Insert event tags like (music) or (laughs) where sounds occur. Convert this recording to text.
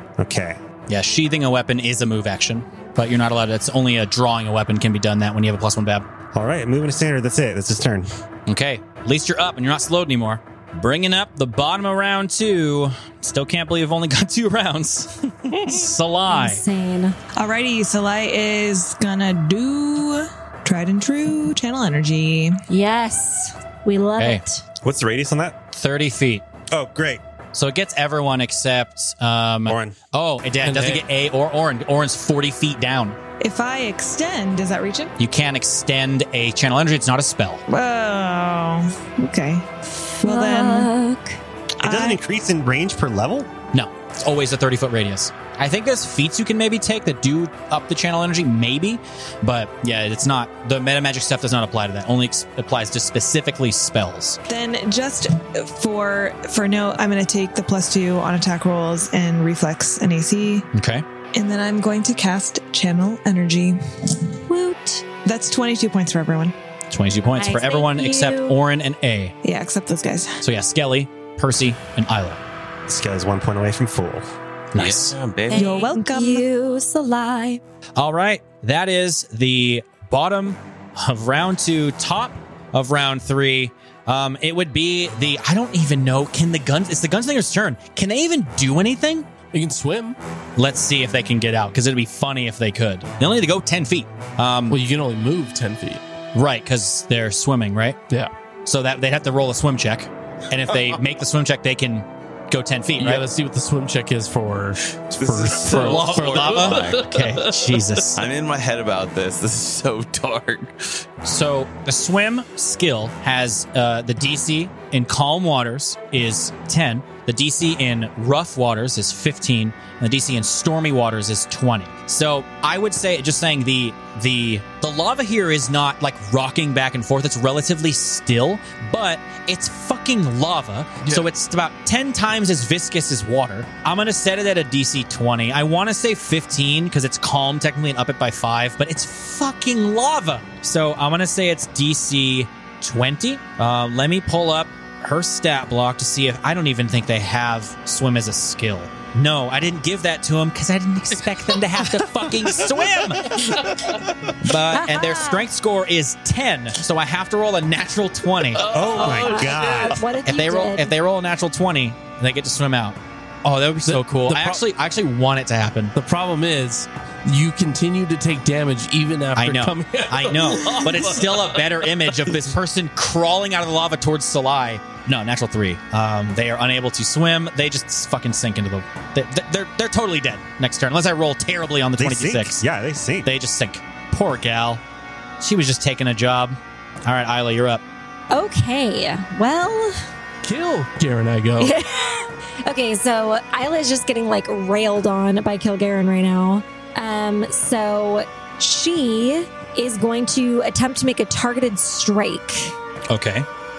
Okay. Yeah, sheathing a weapon is a move action, but you're not allowed. It's only a drawing a weapon can be done that when you have a plus one bab. All right, moving to standard. That's it. That's his turn. Okay, at least you're up and you're not slowed anymore. Bringing up the bottom of round two. Still can't believe I've only got (laughs) two rounds. Salai. Insane. Alrighty, Salai is gonna do tried and true channel energy. Yes. We love Hey. it. What's the radius on that? 30 feet. Oh, great. So it gets everyone except. Um, Orin. Oh, it, it doesn't Okay. get A or Orin. Orin's 40 feet down. If I extend, does that reach him? You can extend a channel energy. It's not a spell. Oh, okay. Well then, Fuck. It doesn't I- increase in range per level? No, it's always a 30 foot radius. I think there's feats you can maybe take that do up the channel energy, maybe, but yeah, it's not. The meta magic stuff does not apply to that. Only ex- applies to specifically spells. then just for for no, I'm gonna take the plus two on attack rolls and reflex and AC, Okay. and then I'm going to cast channel energy. Woot. That's 22 points for everyone. 22 points Nice, for everyone thank except you. Orin and A. Yeah, except those guys. So yeah, Skelly, Percy, and Isla. This guy's one point away from full. Nice. Yeah, baby. You're welcome. You, Salai. All right. That is the bottom of round two, top of round three. Um, it would be the I don't even know. Can the guns? It's the gunslinger's turn. Can they even do anything? You can swim. Let's see if they can get out because it'd be funny if they could. They only need to go 10 feet. Um, Well, you can only move 10 feet. right, because they're swimming, right? Yeah. So that they'd have to roll a swim check. And if they make the swim check, they can go 10 feet, You right? gotta see what the swim check is for. for, so (laughs) for- Lava- for- lava? Okay, Jesus. I'm in my head about this. (laughs) This is so dark. So the swim skill has uh, the DC in calm waters is 10, the DC in rough waters is 15, and the DC in stormy waters is 20. So I would say just saying the the the lava here is not like rocking back and forth. It's relatively still, but it's fucking lava. So it's about 10 times as viscous as water. I'm going to set it at a DC 20. I want to say 15 because it's calm technically and up it by five, but it's fucking lava. So I'm going to say it's DC 20. Uh, let me pull up her stat block to see if I don't even think they have swim as a skill. No, I didn't give that to them because I didn't expect them to have to fucking swim. But and their strength score is ten, so I have to roll a natural twenty. Oh, my Uh, god. what if, If you they roll, did? if they roll a natural twenty, they get to swim out. Oh, that would be so cool. the I pro- actually, I actually want it to happen. the problem is, you continue to take damage even after I know. coming (laughs) out. I (laughs) know, but it's still a better image of this person crawling out of the lava towards Salai. No, natural three. Um, they are unable to swim. They just fucking sink into the. They, they're they're totally dead next turn unless I roll terribly on the They twenty sink. six. Yeah, they sink. They just sink. Poor gal. She was just taking a job. All right, Isla, you're up. Okay. Well, Kill Garen I go. (laughs) okay, so Isla's just getting like railed on by Kilgaren right now. Um, so she is going to attempt to make a targeted strike Okay.